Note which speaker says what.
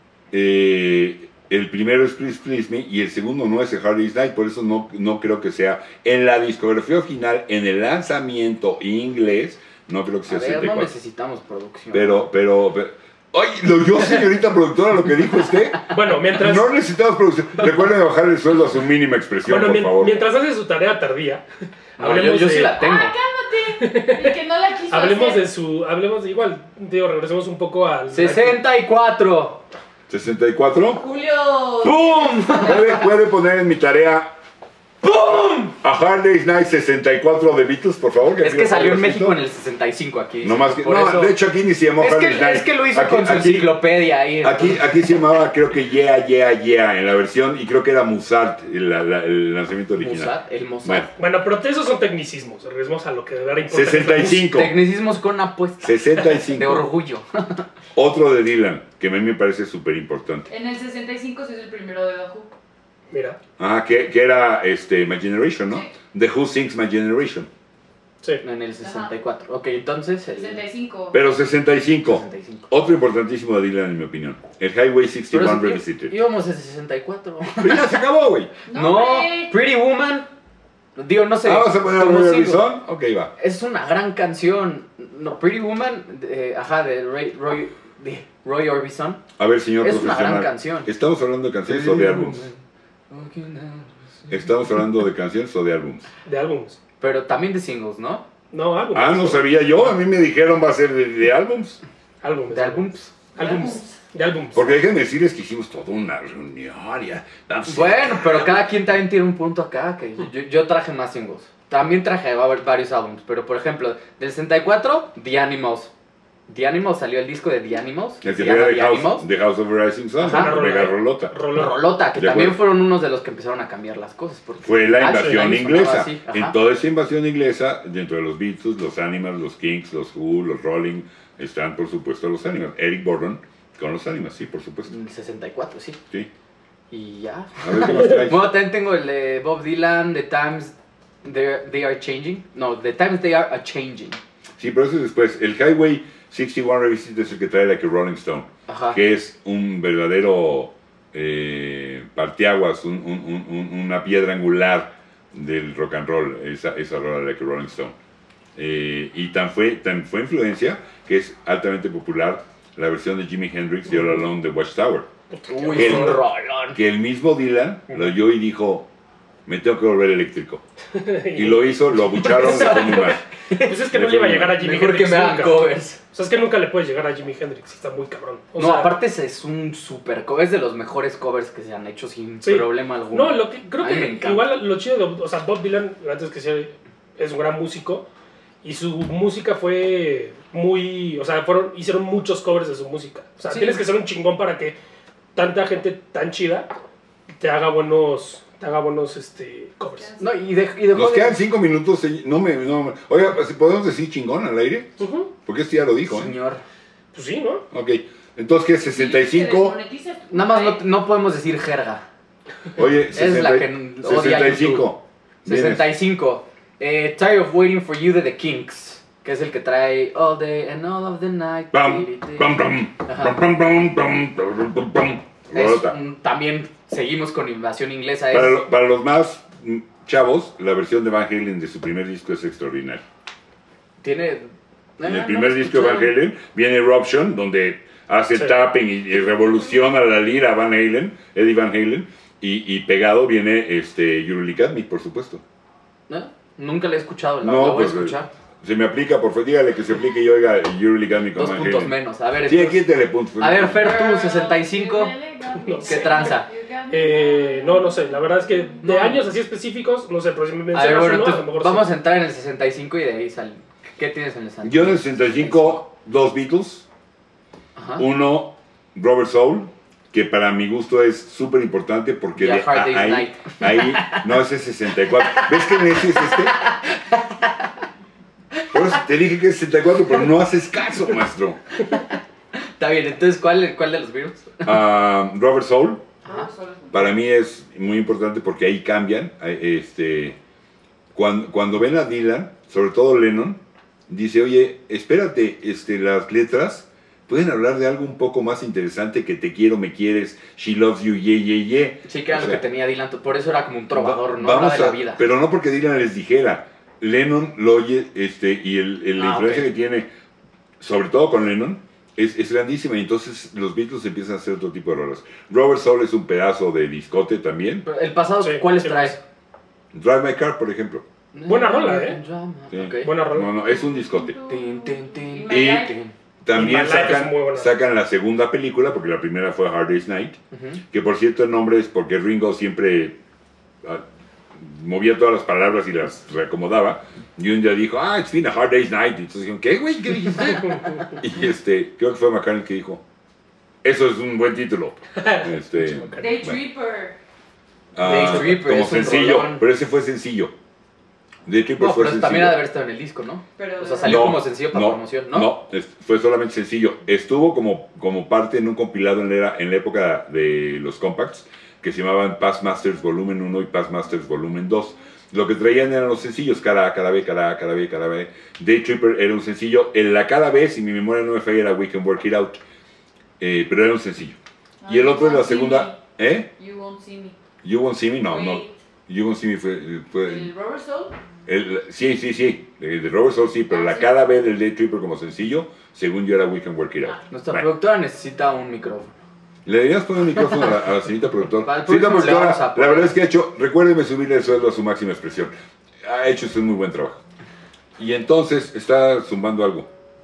Speaker 1: eh, el primero es Please Please Me y el segundo no es el Harley's Night, por eso no, no creo que sea. En la discografía original, en el lanzamiento inglés, no creo que
Speaker 2: A
Speaker 1: sea
Speaker 2: ver,
Speaker 1: 64.
Speaker 2: no necesitamos producción.
Speaker 1: pero, pero, pero- ¡Ay! Lo yo, señorita productora, lo que dijo usted.
Speaker 3: Bueno, mientras...
Speaker 1: No necesitamos producción. Recuerden bajar el sueldo a su mínima expresión,
Speaker 3: Bueno,
Speaker 1: por
Speaker 3: mien-
Speaker 1: favor.
Speaker 3: mientras hace su tarea tardía,
Speaker 2: No, yo, yo sí
Speaker 3: de-
Speaker 2: la tengo.
Speaker 4: Ah, El que no la quiso.
Speaker 3: Hablemos
Speaker 4: hacer.
Speaker 3: de su. Hablemos de igual. Digo, regresemos un poco al.
Speaker 2: 64.
Speaker 1: 64.
Speaker 4: Julio.
Speaker 2: ¡Pum!
Speaker 1: Puede, puede poner en mi tarea. ¡Pum! A Harley's Night 64 de Beatles, por favor.
Speaker 2: Es que
Speaker 1: pido
Speaker 2: salió
Speaker 1: favorcito.
Speaker 2: en México en el 65 aquí.
Speaker 1: No más que,
Speaker 2: por
Speaker 1: no,
Speaker 2: eso-
Speaker 1: de hecho aquí ni se llamó
Speaker 2: es,
Speaker 1: Harley's
Speaker 2: que,
Speaker 1: Night.
Speaker 2: es que lo hizo
Speaker 1: Aquí-
Speaker 2: con su
Speaker 1: aquí,
Speaker 2: enciclopedia ahí.
Speaker 1: aquí, aquí se llamaba, creo que Yeah, Yeah, Yeah en la versión, y creo que era Musart el, la- la- el lanzamiento original.
Speaker 2: Mozart, el Mozart.
Speaker 1: Bueno,
Speaker 3: Bueno, pero esos son tecnicismos. Regresemos a lo que de verdad importa.
Speaker 1: 65.
Speaker 2: Tecnicismos con apuesta. De
Speaker 1: 65.
Speaker 2: orgullo.
Speaker 1: Otro de Dylan, que a mí me parece súper importante.
Speaker 4: En el 65 se hizo el primero de Bajo.
Speaker 3: Mira,
Speaker 1: Ah, que, que era este, My Generation, ¿no?
Speaker 4: Sí.
Speaker 1: The Who Sings My Generation.
Speaker 3: sí.
Speaker 2: En el 64. Ok, entonces. El
Speaker 4: 65.
Speaker 1: Pero 65.
Speaker 2: 65.
Speaker 1: Otro importantísimo de Dylan, en mi opinión. El Highway
Speaker 2: Pero
Speaker 1: 61
Speaker 2: si-
Speaker 1: Revisited.
Speaker 2: íbamos a 64.
Speaker 1: Pero ya se acabó, güey.
Speaker 2: No,
Speaker 4: hombre.
Speaker 2: Pretty Woman. Digo, no sé.
Speaker 1: Ah, ¿Vas a poner
Speaker 2: como
Speaker 1: algo de
Speaker 2: sigo.
Speaker 1: Bison? Ok, va.
Speaker 2: Es una gran canción. No, Pretty Woman, de- ajá, de Ray- Roy, de Roy Orbison.
Speaker 1: A ver, señor
Speaker 2: Es una
Speaker 1: profesional.
Speaker 2: gran canción.
Speaker 1: Estamos hablando de canciones o de álbumes. Estamos hablando de canciones o de álbumes.
Speaker 3: De álbumes.
Speaker 2: Pero también de singles, ¿no?
Speaker 3: No, álbumes.
Speaker 1: Ah, no sabía yo. A mí me dijeron va a ser de, de álbumes.
Speaker 3: Álbumes.
Speaker 2: De álbums.
Speaker 3: Álbumes. De álbumes.
Speaker 1: Porque déjenme decirles que hicimos toda una reunión. ya. Vamos a-
Speaker 2: Bueno, pero cada quien también tiene un punto acá. que yo, yo traje más singles. También traje va- varios álbumes. Pero por ejemplo, del 64, The Animals. The Animals salió el disco de The Animals.
Speaker 1: El que
Speaker 2: se llama
Speaker 1: era de
Speaker 2: The
Speaker 1: House,
Speaker 2: Animals.
Speaker 1: de House of Rising Sun,
Speaker 2: Ajá.
Speaker 1: mega rolota.
Speaker 3: Rolón.
Speaker 2: Rolota, que
Speaker 1: De
Speaker 2: también
Speaker 1: acuerdo.
Speaker 2: fueron unos de los que empezaron a cambiar las cosas. Porque
Speaker 1: Fue la
Speaker 2: Ah, sí,
Speaker 1: invasión
Speaker 2: ahí sonaba
Speaker 1: inglesa.
Speaker 2: así, ajá.
Speaker 1: En toda esa invasión inglesa, dentro de los Beatles, los Animals, los Kings, los Who, los Rolling, están por supuesto los Animals. Eric Borden con los Animals, sí, por supuesto.
Speaker 2: pues, En el 64, sí.
Speaker 1: Sí.
Speaker 2: Y ya.
Speaker 1: A ver qué nos traes.
Speaker 2: Bueno, también tengo el de Bob Dylan, The Times They, They Are Changing. No, The Times They Are A Changing.
Speaker 1: Sí, pero eso es después. El Highway 61 Revisited es el que trae la que Rolling Stone,
Speaker 2: Ajá.
Speaker 1: que es un verdadero eh, parteaguas, un- un- un- un- una piedra angular del rock and roll, esa, esa rola de la que Rolling Stone. Eh, y tan fue, tan fue influencia que es altamente popular la versión de Jimi Hendrix de All Alone de Watchtower,
Speaker 2: Uy, es un
Speaker 1: el-
Speaker 2: rolón.
Speaker 1: que el mismo Dylan lo oyó y dijo, me tengo que volver eléctrico. Y lo hizo, lo abucharon de forma humana.
Speaker 3: Pues es que no le iba a llegar a Jimi
Speaker 2: Mejor que
Speaker 3: Hendrix.
Speaker 2: me hagan
Speaker 3: nunca.
Speaker 2: covers.
Speaker 3: O sea, es que nunca le puedes llegar a Jimi Hendrix. Está muy cabrón. O
Speaker 2: no,
Speaker 3: sea,
Speaker 2: aparte ese es un super cover. Es de los mejores covers que se han hecho sin
Speaker 3: Sí.
Speaker 2: problema alguno.
Speaker 3: No, lo que, creo
Speaker 2: A mí me
Speaker 3: que
Speaker 2: encanta.
Speaker 3: igual lo chido de. O sea, Bob Dylan, antes que sea, es un gran músico. Y su música fue muy. O sea, fueron, hicieron muchos covers de su música. O sea,
Speaker 2: Sí.
Speaker 3: tienes que ser un chingón para que tanta gente tan chida te haga buenos te haga buenos este, covers.
Speaker 2: No, y, de- y dejó
Speaker 1: Nos
Speaker 2: de-
Speaker 1: quedan cinco minutos. se- No me, no me- Oiga, pues, ¿podemos decir chingón al aire?
Speaker 3: Ujú.
Speaker 1: Porque este ya lo dijo, ¿eh?
Speaker 2: Señor.
Speaker 3: Pues sí, ¿no?
Speaker 1: Ok. Entonces, ¿qué? 65.
Speaker 2: Nada más no, no podemos decir jerga.
Speaker 1: Oye,
Speaker 2: Es la
Speaker 1: 60
Speaker 2: que odia
Speaker 1: 65. Vienes.
Speaker 2: 65. Eh, Tired of Waiting for You de The Kinks. Que es el que trae All Day and All of the Night.
Speaker 1: Pam,
Speaker 2: Di, di, di.
Speaker 1: pam, pam,
Speaker 2: Ajá.
Speaker 1: pam, pam, pam, pam, pam, pam, pam.
Speaker 2: Es,
Speaker 1: Rolota.
Speaker 2: mm, también seguimos con invasión inglesa. Es,
Speaker 1: Para, lo- para los más mm, chavos, la versión de Van Halen de su primer disco es extraordinaria.
Speaker 2: Tiene.
Speaker 1: En el
Speaker 2: Ah,
Speaker 1: primer
Speaker 2: no,
Speaker 1: disco de Van
Speaker 2: escucharon.
Speaker 1: Halen viene Eruption, donde hace
Speaker 3: Sí.
Speaker 1: tapping y, y revoluciona la lira Van Halen, Eddie Van Halen, y, y pegado viene este Yurulikadmi, por supuesto.
Speaker 2: ¿No? Nunca lo he escuchado. La,
Speaker 1: No,
Speaker 2: la voy a
Speaker 1: pues,
Speaker 2: escuchar.
Speaker 1: Se me aplica, por favor, dígale que se aplique y oiga Yurulikadmi con
Speaker 2: Dos
Speaker 1: Van
Speaker 2: puntos
Speaker 1: Halen.
Speaker 2: menos. A ver,
Speaker 1: Sí,
Speaker 2: entonces,
Speaker 1: aquí le puntos.
Speaker 2: a ver, Fer, tú 65.
Speaker 3: No
Speaker 2: ¿Qué tranza?
Speaker 3: Eh, no, no sé, la verdad es que de
Speaker 2: No.
Speaker 3: años así específicos, no sé, pero si me
Speaker 2: A
Speaker 3: mencionas
Speaker 2: ver, bueno,
Speaker 3: uno, a
Speaker 2: entonces
Speaker 3: lo mejor
Speaker 2: vamos
Speaker 3: sí.
Speaker 2: a entrar en el 65 y de ahí sale. ¿Qué tienes en el 65?
Speaker 1: Yo en el 65, dos Beatles.
Speaker 2: Ajá.
Speaker 1: Uno, Robert Soul, que para mi gusto es súper importante porque
Speaker 2: Ya,
Speaker 1: de-
Speaker 2: Hard Day's
Speaker 1: ahí,
Speaker 2: Night.
Speaker 1: ahí, no, ese es 64. ¿Ves que en ese es este? Por eso te dije que es 64, pero no haces caso, maestro.
Speaker 2: Está bien, entonces, ¿cuál, cuál de los virus?
Speaker 1: Ah, Robert Soul,
Speaker 4: Ah,
Speaker 2: Ajá.
Speaker 1: para mí es muy importante porque ahí cambian. ahí, Este, cuan- cuando, ven a Dylan, sobre todo Lennon, dice, oye, espérate, este, las letras pueden hablar de algo un poco más interesante que te quiero, me quieres, she loves you, yeah, yeah, yeah.
Speaker 2: Sí, que era
Speaker 1: O
Speaker 2: lo
Speaker 1: sea,
Speaker 2: que tenía Dylan. Por eso era como un trovador, ¿no?
Speaker 1: Va-
Speaker 2: Hablaba
Speaker 1: vamos
Speaker 2: de la
Speaker 1: a-
Speaker 2: vida.
Speaker 1: Pero no porque Dylan les dijera. Lennon lo oye este, y el, el- la
Speaker 2: Ah,
Speaker 1: influencia
Speaker 2: ok.
Speaker 1: que tiene, sobre todo con Lennon, es, es grandísima. Y entonces los Beatles empiezan a hacer otro tipo de rolas. Robert Soul es un pedazo de discote también.
Speaker 2: Pero el pasado,
Speaker 3: Sí,
Speaker 2: ¿cuáles
Speaker 3: sí,
Speaker 2: trae?
Speaker 1: Drive My Car, por ejemplo.
Speaker 3: Buena rola, ¿eh?
Speaker 1: Sí.
Speaker 2: Ok.
Speaker 3: Buena rola.
Speaker 1: No, no, es un discote.
Speaker 2: Tin, tin, tin,
Speaker 1: Y-
Speaker 2: tin, tin.
Speaker 1: También
Speaker 3: Himalaya es
Speaker 1: sacan,
Speaker 3: muy buena.
Speaker 1: sacan la segunda película, porque la primera fue Hard Day's Night,
Speaker 2: Ujú.
Speaker 1: que por cierto el nombre es porque Ringo siempre ah, movía todas las palabras y las reacomodaba, y un día dijo, ah, it's been a hard day's night, y entonces dijeron, ¿qué, güey? ¿Qué dijiste? y este, creo que fue McCartney que dijo, eso es un buen título. Este,
Speaker 4: Day Tripper.
Speaker 1: ah,
Speaker 2: Day Tripper,
Speaker 1: como
Speaker 2: es un
Speaker 1: sencillo,
Speaker 2: rolón.
Speaker 1: pero ese fue sencillo. Day Tripper
Speaker 2: No,
Speaker 1: fue
Speaker 2: pero
Speaker 1: sencillo.
Speaker 2: también ha de haber estado en el disco, ¿no?
Speaker 4: Pero
Speaker 2: O sea, salió como sencillo para promoción, ¿no?
Speaker 1: es- fue solamente sencillo. Estuvo como, como parte en un compilado en la, era- en la época de los compacts que se llamaban Past Masters Volumen 1 y Past Masters Volumen 2. Lo que traían eran los sencillos, cara A, cara B, cara A, cara B, cara B. Day Tripper era un sencillo. En la cara B, si mi memoria no me falla, era We Can Work It Out. Eh, pero era un sencillo. Y el otro
Speaker 4: es
Speaker 1: es la segunda, ¿eh?
Speaker 4: You won't see me.
Speaker 1: You Won't See Me, no,
Speaker 4: Wait,
Speaker 1: no. Pues, You Won't See Me fue... fue-
Speaker 4: El Rubber Soul.
Speaker 1: el- sí, sí, sí. El de Robert Soul sí, pero
Speaker 4: Ah,
Speaker 1: la
Speaker 4: sí.
Speaker 1: cara B del Day Tripper como sencillo, según yo era We Can Work It Out.
Speaker 4: Ah.
Speaker 2: Nuestra
Speaker 1: Bueno.
Speaker 2: productora necesita un micrófono.
Speaker 1: Le deberías poner un micrófono a la, a la señorita productora.
Speaker 2: Para el
Speaker 1: Señorita
Speaker 2: próximo le
Speaker 1: productora,
Speaker 2: vamos a
Speaker 1: la
Speaker 2: poner.
Speaker 1: verdad es que ha hecho, recuérdeme subirle el sueldo a su máxima expresión. Ha hecho usted muy buen trabajo. Y entonces está zumbando algo.